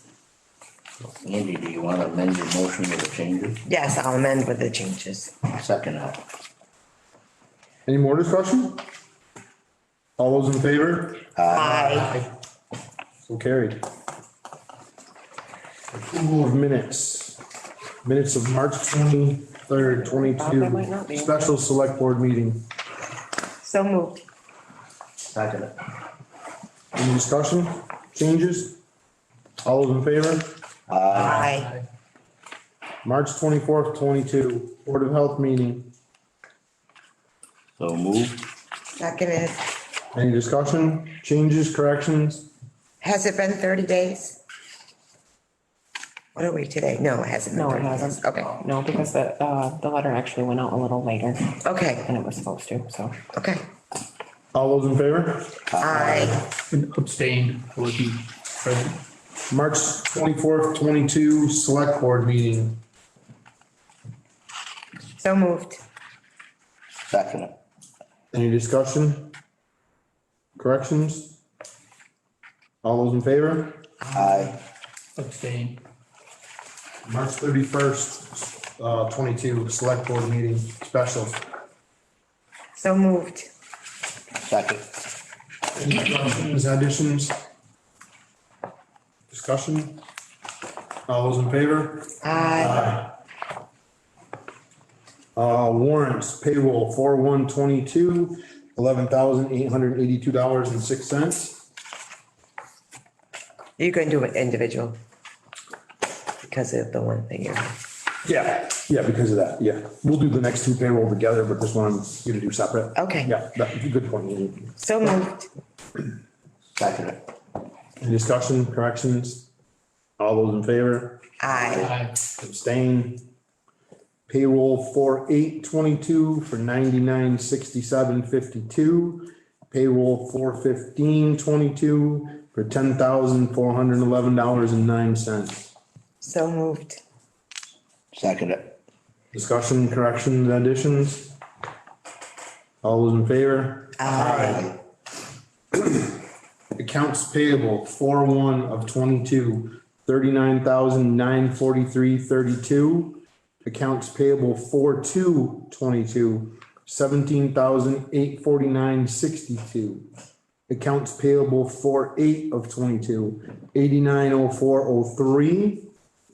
Andy, do you want to amend your motion with the changes? Yes, I'll amend with the changes. Second up. Any more discussion? All those in favor? Aye. So carried. Approval of minutes. Minutes of March twenty-third, twenty-two, special select board meeting. So moved. Second it. Any discussion? Changes? All those in favor? Aye. March twenty-fourth, twenty-two, Board of Health meeting. So moved. Seconded. Any discussion? Changes, corrections? Has it been thirty days? What are we today? No, it hasn't been No, it thirty days. hasn't. Okay, No, because the, uh, the letter actually went out a little later okay, than it was supposed to, so. okay. All those in favor? Aye. And abstain, I wasn't present. March twenty-fourth, twenty-two, Select Board meeting. So moved. Second it. Any discussion? Corrections? All those in favor? Aye. abstain, March thirty-first, uh, twenty-two, Select Board meeting, special. So moved. Second. Any corrections, additions? Discussion? All those in favor? Aye. Uh, warrants payroll four one twenty-two, eleven thousand eight hundred eighty-two dollars and six cents. You can do it individual. Because of the one thing you're, Yeah, yeah, because of that, yeah. We'll do the next two payroll together, but this one I'm gonna do separate. Okay. Yeah, that's a good point. Ian. so moved. Second it. Any discussion, corrections? All those in favor? Aye. aye, Abstain. Payroll four eight twenty-two for ninety-nine sixty-seven fifty-two. Payroll four fifteen twenty-two for ten thousand four hundred eleven dollars and nine cents. So moved. Second it. Discussion, corrections, additions? All those in favor? Aye. Accounts payable, four one of twenty-two, thirty-nine thousand nine forty-three thirty-two. Accounts payable, four two twenty-two, seventeen thousand eight forty-nine sixty-two. Accounts payable, four eight of twenty-two, eighty-nine oh four oh three.